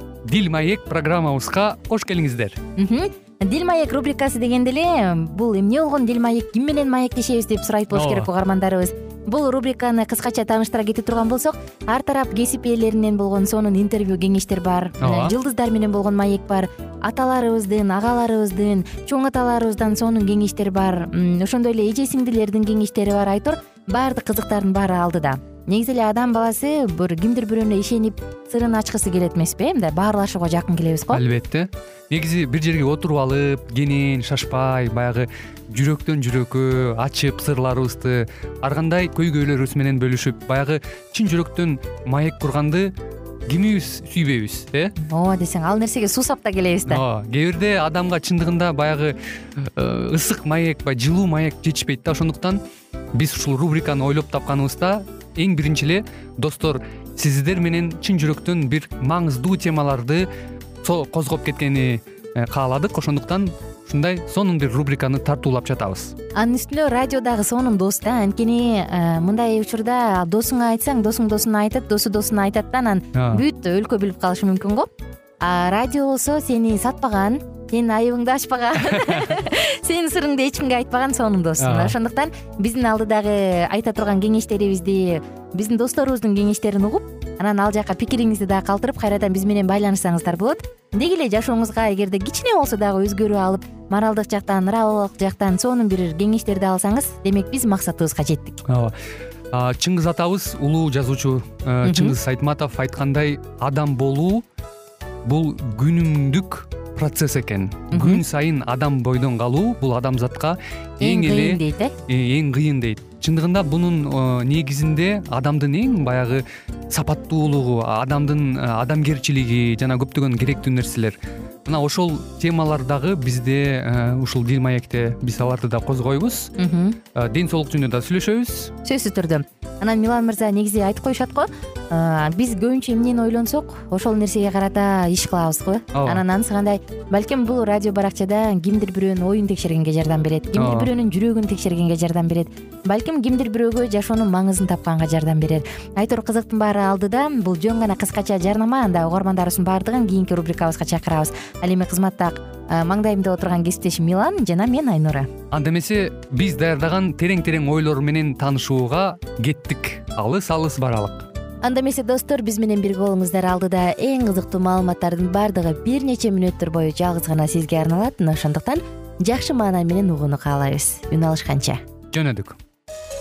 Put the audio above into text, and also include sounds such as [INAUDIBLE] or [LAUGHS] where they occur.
Дил маек программабызга кош келиңиздер. Дил маек рубрикасы дегенде эле бул эмне болгон дил маек ким менен маектешебиз деп сурайт болуш керек угармандарыбыз бул рубриканы кыскача тааныштыра кетип турган болсок ар тарап кесип ээлеринен болгон сонун интервью кеңештер бар. Ооба. жылдыздар менен болгон маек бар. Аталарыбыздын агаларыбыздын чоң аталарыбыздан сонун кеңештер бар. Ошондой эле эже сиңдилердин кеңештери бар. Айтор баардык кызыктардын баары алдыда негизи эле адам баласы бир кимдир бирөөнө ишенип сырын ачкысы келет эмеспи э мындай баарлашууга жакын келебиз го. Албетте. Негизи бир жерге отуруп алып кенен шашпай баягы жүрөктөн жүрөккө ачып сырларыбызды ар кандай көйгөйлөрүбүз менен бөлүшүп баягы чын жүрөктөн маек курганды кимибиз сүйбөйбүз э? Ооба десең ал нерсеге суусап да келебиз да. Ооба кээ бирде адамга чындыгында баягы э, ысык маек баягы жылуу маек жетишпейт да. Ошондуктан биз ушул рубриканы ойлоп тапканыбызда эң биринчи эле достор сиздер менен чын жүрөктөн бир маңыздуу темаларды козгоп кеткени э, кааладык. Ошондуктан ушундай сонун бир рубриканы тартуулап жатабыз. Анын үстүнө радио дагы сонун дос да анткени э, мындай учурда досуңа айтсаң досуң досуна айтат досу досуна айтат да анан бүт өлкө билип калышы мүмкүн го а радио болсо сени сатпаган сенин айыбыңды ачпаган. [LAUGHS] Сенин сырыңды эч кимге айтпаган сонун дос ошондуктан биздин алдыдагы айта турган кеңештерибизди биздин досторубуздун кеңештерин угуп анан ал жака пикириңизди дагы калтырып кайрадан биз менен байланышсаңыздар болот. Деги эле жашооңузга эгерде кичине болсо дагы өзгөрүү алып моралдык жактан нравовик жактан сонун бир кеңештерди алсаңыз демек биз максатыбызга жеттик. Ооба чыңгыз атабыз улуу жазуучу э, чыңгыз айтматов айткандай адам болуу бул күнүмдүк процесс экен. Күн сайын адам бойдон калуу бул адамзатка эң эле кыйын дейт э? э эң кыйын дейт. Чындыгында бунун негизинде адамдын эң баягы сапаттуулугу адамдын э, адамгерчилиги жана көптөгөн керектүү нерселер. Мына ошол темалар дагы бизде э, ушул дил маекте биз аларды да козгойбуз. Ден соолук жөнүндө да сүйлөшөбүз. Сөзсүз түрдө. Анан милан мырза негизи айтып коюшат го биз көбүнчө эмнени ойлонсок? Ошол нерсеге карата иш кылабыз го. Ооба. Анан анысы кандай? Балким бул радио баракчада кимдир бирөөнүн оюн текшергенге жардам берет кимдир бирөөнүн жүрөгүн текшергенге жардам берет. Балким кимдир бирөөгө жашоонун маңызын тапканга жардам берет айтор кызыктын баары алдыда бул жөн гана кыскача жарнама анда угармандарыбыздын баардыгын кийинки рубрикабызга чакырабыз. Ал эми кызматта маңдайымда отурган кесиптешим милан жана мен айнура. Анда эмесе биз даярдаган терең терең ойлор менен таанышууга кеттик. Алыс алыс баралык анда эмесе достор биз менен бирге болуңуздар. Алдыда эң кызыктуу маалыматтардын баардыгы бир нече мүнөттөр бою жалгыз гана сизге арналат. Мына ошондуктан жакшы маанай менен угууну каалайбыз. Үн алышканча. Жөнөдүк.